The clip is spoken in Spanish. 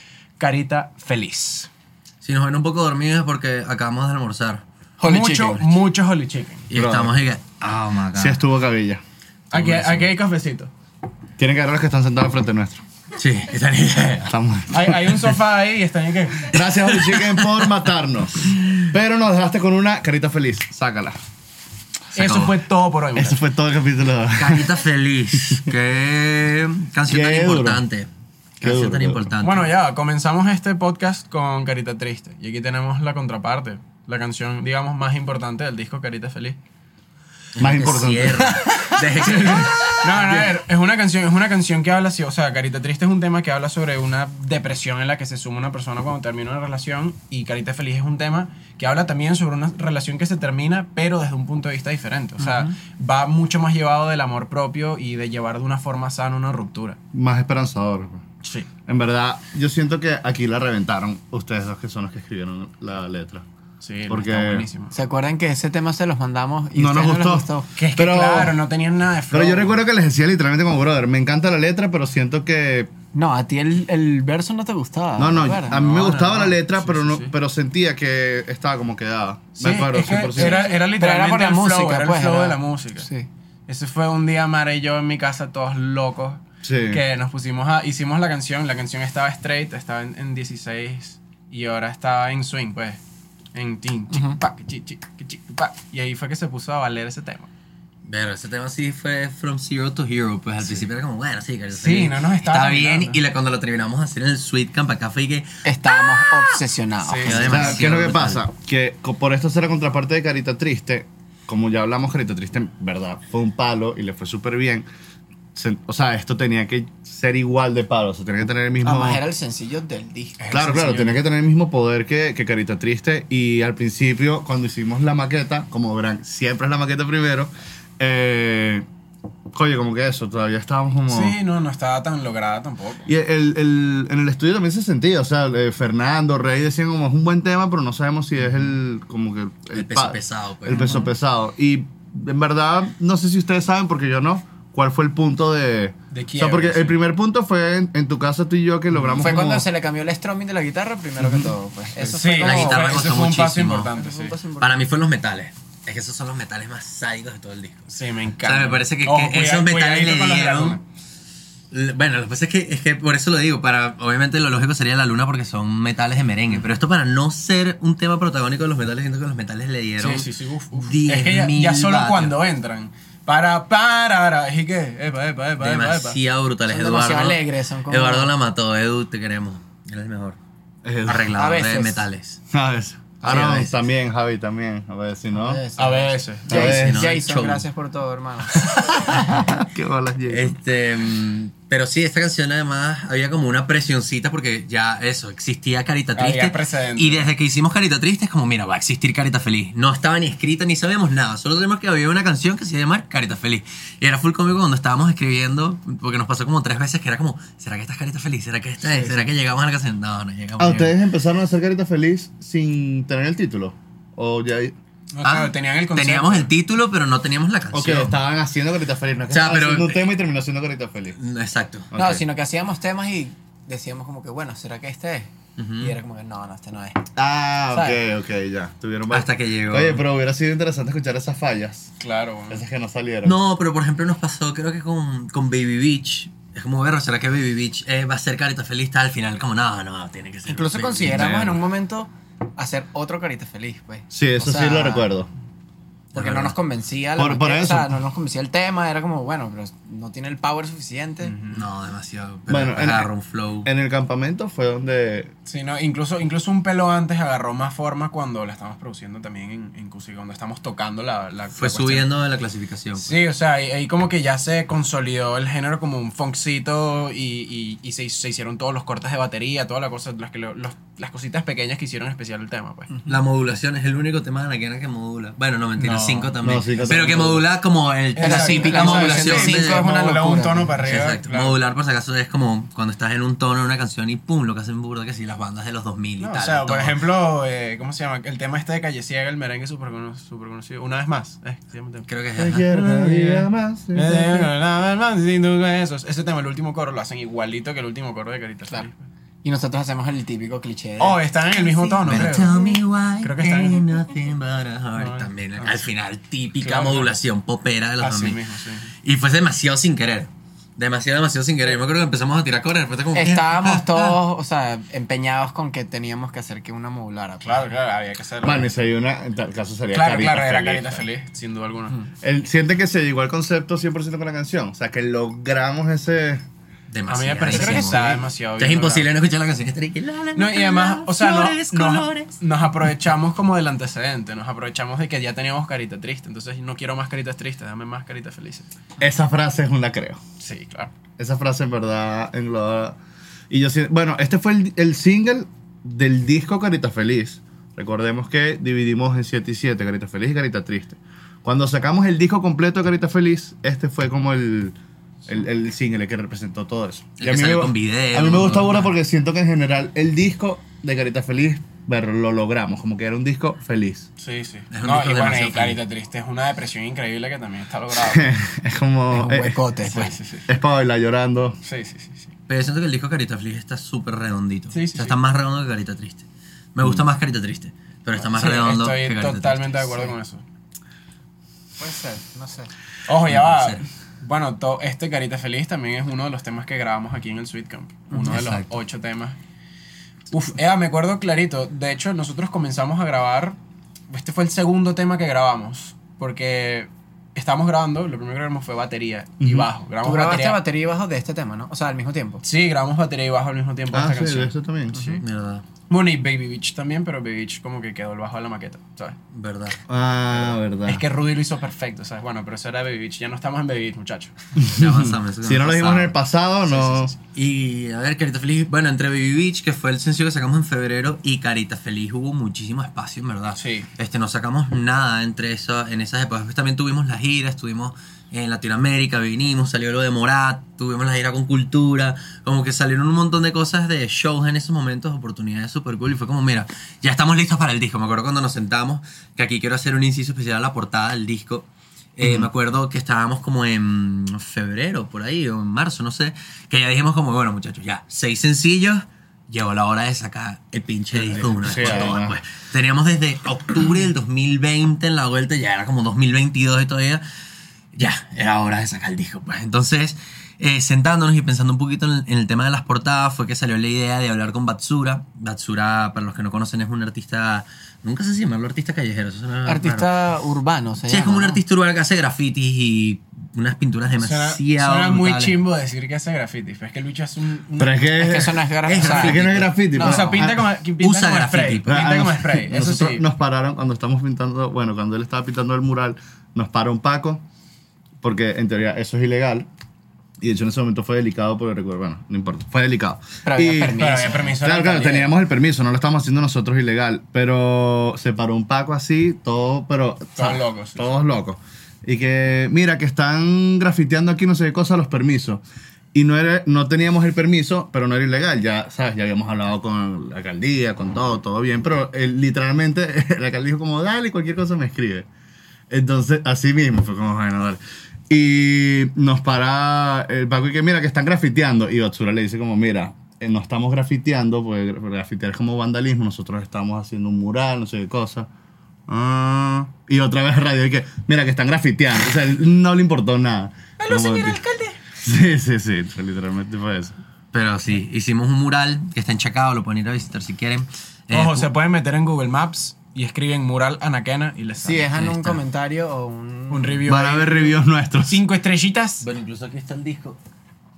Carita Feliz. Si nos ven un poco dormidos es porque acabamos de almorzar. Holy mucho, chicken. mucho Holy Chicken. Y Brother. estamos y que, oh my Ah. god. Sí estuvo cabilla. Aquí, buenísimo. aquí hay cafecito. Tienen que ver a los que están sentados frente nuestro. Sí, esta ni idea. Estamos. Hay, hay un sofá ahí y están aquí. Gracias, Holy Chicken, por matarnos. Pero nos dejaste con una carita feliz. Sácala. Se Eso acabó. fue todo por hoy. Eso muchachos. fue todo el capítulo. Carita feliz. Qué canción Qué tan duro. importante. Qué canción duro, tan qué duro. importante. Bueno, ya, comenzamos este podcast con Carita Triste. Y aquí tenemos la contraparte, la canción, digamos, más importante del disco Carita Feliz. Más Que importante. cierra. Deje que- No, no, a ver, es una canción, es una canción que habla, sí, o sea, Carita Triste es un tema que habla sobre una depresión en la que se suma una persona cuando termina una relación y Carita Feliz es un tema que habla también sobre una relación que se termina, pero desde un punto de vista diferente, o sea, va mucho más llevado del amor propio y de llevar de una forma sana una ruptura. Más esperanzador. bro. Sí. En verdad, yo siento que aquí la reventaron ustedes dos que son los que escribieron la letra. Sí, Porque- está buenísimo. ¿Se acuerdan que ese tema se los mandamos y No ustedes nos no les gustó. gustó? Que es que Pero- claro, no tenían nada de flow. Pero yo recuerdo que les decía literalmente como, brother, me encanta la letra, pero siento que No, a ti el, el verso no te gustaba. No, no, ¿te acuerdas? a mí me Ah, No, gustaba no, la no. letra, Sí, pero sí, no, sí. pero sentía que estaba como quedada. Sí, me acuerdo, es que 100%. Era, era literalmente Pero era por la el flow, música, era pues, el flow era- de la música. Sí. Ese fue un día Mara y yo en mi casa todos locos. Sí. Que nos pusimos a... Hicimos la canción. La canción estaba straight, estaba en, en 16 y ahora estaba en swing, pues. En tin, chic, Ujú. pac, chic, chic, chic, pac. Y ahí fue que se puso a valer ese tema. Pero ese tema sí fue From Zero to Hero. Pues al principio era como, bueno, sí, Carita Sí, Feliz. no nos estaba Está bien. dominando. Y la, cuando lo terminamos de hacer en el Sweet Camp Café y que. Estábamos obsesionados. Ah. Sí. quedó O sea, demasiado ¿Qué es lo que brutal. pasa? Que co- por esto será contraparte de Carita Triste. Como ya hablamos, Carita Triste, en verdad, fue un palo y le fue súper bien. Se- o sea, esto tenía que ser igual de palo. O sea, tenía que tener el mismo. Además era el sencillo del disco. Es el Claro, claro, sencillo. tenía que tener el mismo poder que, que Carita Triste. Y al principio, cuando hicimos la maqueta, como verán, siempre es la maqueta primero. Eh, oye, como que eso, todavía estábamos como. Sí, no, no estaba tan lograda tampoco. Y el, el- en el estudio también se sentía, o sea, eh, Fernando, Rey decían como es un buen tema, pero no sabemos si es el como que el, El peso pa- pesado, pues. El peso pesado. Y en verdad, no sé si ustedes saben, porque yo no, cuál fue el punto de. De o sea, quiebre, porque sí. el primer punto fue en, en tu casa, tú y yo, que logramos. Fue como- cuando se le cambió el strumming de la guitarra, primero que todo. Pues. Eso sí, fue como, la guitarra fue- ese costó fue un paso muchísimo. importante, Eso fue sí. un paso importante. Para mí fueron los metales. Es que esos son los metales más sádicos de todo el disco. Sí, me O sea, encanta. me parece que, Ojo, que cuida- esos metales le cuidadito con los dragones. dieron. le- Bueno, lo que pasa es que, es que por eso lo digo, para, obviamente lo lógico sería la luna porque son metales de merengue, pero esto para no ser un tema protagónico de los metales, siento que los metales le dieron... Sí, sí, sí, uf, uf. 10.000 Es que ya, ya solo vatios. cuando entran. Para, para, para. Es que, epa, epa, epa, epa, epa. Demasiado brutales, Son Eduardo. demasiado alegres, son como- Eduardo la mató, Edu, te queremos. Eres el mejor. Es el- A Arreglador de veces. metales. A veces. Ah, Sí, a no, veces. también, Javi, también. A ver si no. Eso. A veces. A veces, Jason, ¿no? Jason, Show. gracias por todo, hermano. Qué bolas Jason. Este, mm, pero sí, esta canción además había como una presioncita porque ya eso, existía Carita Había Triste. precedente. Y desde que hicimos Carita Triste es como, mira, va a existir Carita Feliz. No estaba ni escrita ni sabíamos nada, solo tenemos que había una canción que se llama Carita Feliz. Y era full cómico cuando estábamos escribiendo, porque nos pasó como tres veces que era como, ¿será que esta es Carita Feliz? ¿Será que esta es? ¿Será que llegamos a la canción? No, no llegamos. Ah, no ¿ustedes empezaron a hacer Carita Feliz sin tener el título? ¿O ya...? No, llegamos. Ah, claro, tenían el concepto. Teníamos el título, pero no teníamos la O canción. que estaban haciendo Carita Feliz. No es que Ah, O sea, estaban pero- eh, haciendo un tema y terminó siendo Carita Feliz. Exacto. No, Ok. sino que hacíamos temas y decíamos como que, bueno, ¿será que este es? Y era como que, no, no, este no es. Ah, ¿Sabes? ok, ok, ya. Tuvieron Hasta que llegó. Oye, pero hubiera sido interesante escuchar esas fallas. Claro, bueno. Esas que no salieron. No, pero por ejemplo nos pasó, creo que con, con Baby Beach. Es como, ver, ¿será que Baby Beach eh, va a ser carita feliz? Tal, al final, como, no, no, tiene que ser. Incluso Baby consideramos Beach. en un momento hacer otro Carita Feliz, pues. Sí, eso O sea, sí lo recuerdo. Porque no nos convencía la Por- por maqueta, o sea, eso. no nos convencía el tema, era como, bueno, pero no tiene el power suficiente. No, demasiado. Pero Bueno, en- agarró un flow. En el campamento fue donde. Sí, no, incluso, incluso un pelo antes agarró más forma cuando la estamos produciendo también en, en Cusi, cuando estamos tocando la. la Fue la cuestión. subiendo de la clasificación. pues. Sí, o sea, ahí, ahí como que ya se consolidó el género como un funkcito y, y- y se, se hicieron todos los cortes de batería, toda la cosa, las que lo- los las cositas pequeñas que hicieron especial el tema, pues. La modulación es el único tema de Anaquiana que modula. Bueno, no, mentira, No, 5 también. no, cinco pero también que modula. modula como el- la Exacto, típica exacto, modulación. exacto, de- cinco es una modula locura, un tono ¿no? para Sí, arriba. exacto. claro. Modular, por si acaso, es como cuando estás en un tono de una canción y pum, lo que hacen burda, que si las bandas de los 2000 y No, tal. o sea, y por todo. ejemplo, eh, ¿cómo se llama? El tema este de Calle Ciega, el merengue súper cono- súper conocido. Una vez más. eh, se llama el tema. Creo que es. Te ajá. quiero una vida más. Me dejo con la mano sin tus besos. Ese tema, el último coro, lo hacen igualito que el último coro de Carita Claro. Feliz. Y nosotros hacemos el típico cliché de... Oh, están en el mismo tono, Pero creo. tell me why Creo que está ain't en- nothing but a heart. No, También, no. al final, típica Claro. modulación popera de los Así 2000. mismo, sí. Y fue demasiado sin querer. Demasiado, demasiado sin querer. Yo me acuerdo que empezamos a tirar cores, después como. ah, Estábamos ah. todos, o sea, empeñados con que teníamos que hacer que una modulara. pues. Claro, claro, había que hacerlo. Bueno, y si hay una, en tal caso sería claro, Carita claro, era Feliz, Carita ¿sabes? Feliz, sin duda Mm, alguna. Él siente que se llegó al concepto 100% con la canción. O sea, que logramos ese. A mí Demasiado. me parece que demasiado. está demasiado Ya bien. es imposible logrado. no escuchar la canción. estar ahí que la, la, la, No, y además, la, o sea, no- flores, colores. nos, nos aprovechamos como del antecedente, nos aprovechamos de que ya teníamos carita triste, entonces no quiero más caritas tristes, dame más caritas felices. Esa frase es un la creo. Sí, claro. Esa frase en verdad engloba. Y yo siento. Bueno, este fue el, el single del disco Carita Feliz. Recordemos que dividimos en 7 y 7, Carita Feliz y Carita Triste. Cuando sacamos el disco completo de Carita Feliz, este fue como el, el, el single que representó todo eso. El que salió con video, a mí me gusta ¿no? ahora porque siento que en general el disco de Carita Feliz ver, lo logramos, como que era un disco feliz. Sí, sí. Es un No, y disco bueno, demasiado y Carita Triste es una depresión increíble que también está lograda. es como. Un eh, huecote, Sí, pues. sí, sí. es para bailar llorando. Sí, sí, sí, sí. Pero yo siento que el disco Carita Feliz está súper redondito. Sí, sí, o sea, sí. Mm. está más redondo que Carita Triste. Me gusta más Carita Triste, pero está más Sí, redondo que Estoy Carita totalmente de Triste. acuerdo con eso. Puede ser, no sé. Ojo, ya No va. puede ser. Bueno, to- este Carita Feliz también es uno de los temas que grabamos aquí en el Sweet Camp. Uno de los Exacto. ocho temas. Uf, Eva, me acuerdo clarito. De hecho, nosotros comenzamos a grabar. Este fue el segundo tema que grabamos. Porque estábamos grabando, lo primero que grabamos fue batería y Ujú. bajo. Tú Grabamos grabaste batería. batería y bajo de este tema, ¿no? O sea, al mismo tiempo. sí, grabamos batería y bajo al mismo tiempo. de Ah, esta sí, canción. de eso también. Sí. Verdad, Bueno, y Baby Beach también, pero Baby Beach como que quedó el bajo de la maqueta, ¿sabes? verdad. Ah, verdad. Es que Rudy lo hizo perfecto, ¿sabes? Bueno, pero eso era Baby Beach. Ya no estamos en Baby Beach, muchachos. Ya avanzamos, eso Si no lo pasaba. vimos en el pasado, no. sí, Y a ver, Carita Feliz, bueno, entre Baby Beach, que fue el sencillo que sacamos en febrero, y Carita Feliz hubo muchísimo espacio, en verdad. Sí. Este, no sacamos nada entre eso, en esas épocas. Pues también tuvimos las giras, estuvimos en Latinoamérica, vinimos, salió lo de Morat, tuvimos la gira con Cultura, como que salieron un montón de cosas de shows en esos momentos, oportunidades súper cool, y fue como, mira, ya estamos listos para el disco. Me acuerdo cuando nos sentamos, que aquí quiero hacer un inciso especial a la portada del disco. Eh, Me acuerdo que estábamos como en febrero, por ahí, o en marzo, no sé, que ya dijimos como, bueno muchachos, ya, seis sencillos, llegó la hora de sacar el pinche disco de una vez Sí, por todas, además. pues. Teníamos desde octubre del 2020 en la vuelta, ya era como 2022 y todavía, ya, era hora de sacar el disco, pues. Entonces, eh, sentándonos y pensando un poquito en, en el tema de las portadas, fue que salió la idea de hablar con Batsura. Batsura, para los que no conocen, es un artista, nunca sé si llamarlo artista callejero, eso suena raro. Artista urbano, se Sí, es llama, como un ¿no? artista urbano que hace grafitis y unas pinturas Suena, demasiado. suena muy brutales. chimbo decir que hace graffiti, pero es que el bicho hace un. un- Pero es que. Es que eso no es Es grave. es que no es graffiti. graffiti. No, pero- o sea, pinta Ah, como, que pinta usa como graffiti, spray. pues. Pinta ah, como nos- spray, eso nosotros sí. nos pararon cuando estamos pintando. Bueno, cuando él estaba pintando el mural, nos paró un Paco. Porque en teoría eso es ilegal. Y de hecho en ese momento fue delicado porque recuerdo, bueno, no importa, fue delicado. Pero había Y- permiso. Pero había permiso. de la Claro, claro, alcaldía. teníamos el permiso, no lo estábamos haciendo nosotros ilegal, pero se paró un Paco así, todo, pero... ¿sabes? locos, sí, Todos locos. Y que, mira, que están grafiteando aquí no sé qué cosa los permisos. Y no, era, no teníamos el permiso, pero no era ilegal, ya, ¿sabes? Ya habíamos hablado con la alcaldía, con todo, todo bien, pero él, literalmente la alcaldía dijo como, dale, cualquier cosa me escribe. Entonces, así mismo fue como, bueno, dale. Y nos para el Paco y que, mira, que están grafiteando. Y Batsura le dice como, mira, eh, no estamos grafiteando, porque gra- grafitear es como vandalismo, nosotros estamos haciendo un mural, no sé qué cosa. Ah, y otra vez radio, y que, mira, que están grafiteando. O sea, él no le importó nada. Como- Sí, sí, sí, literalmente fue eso. Pero sí, hicimos un mural que está en Chacao, lo pueden ir a visitar si quieren. Eh, Ojo, se pueden meter en Google Maps y escriben mural Anaquena y les Si sale. dejan Ahí un está. comentario o un... Un review. Van a ahí. ver reviews nuestros. Cinco estrellitas. uh, Bueno, incluso aquí está el disco.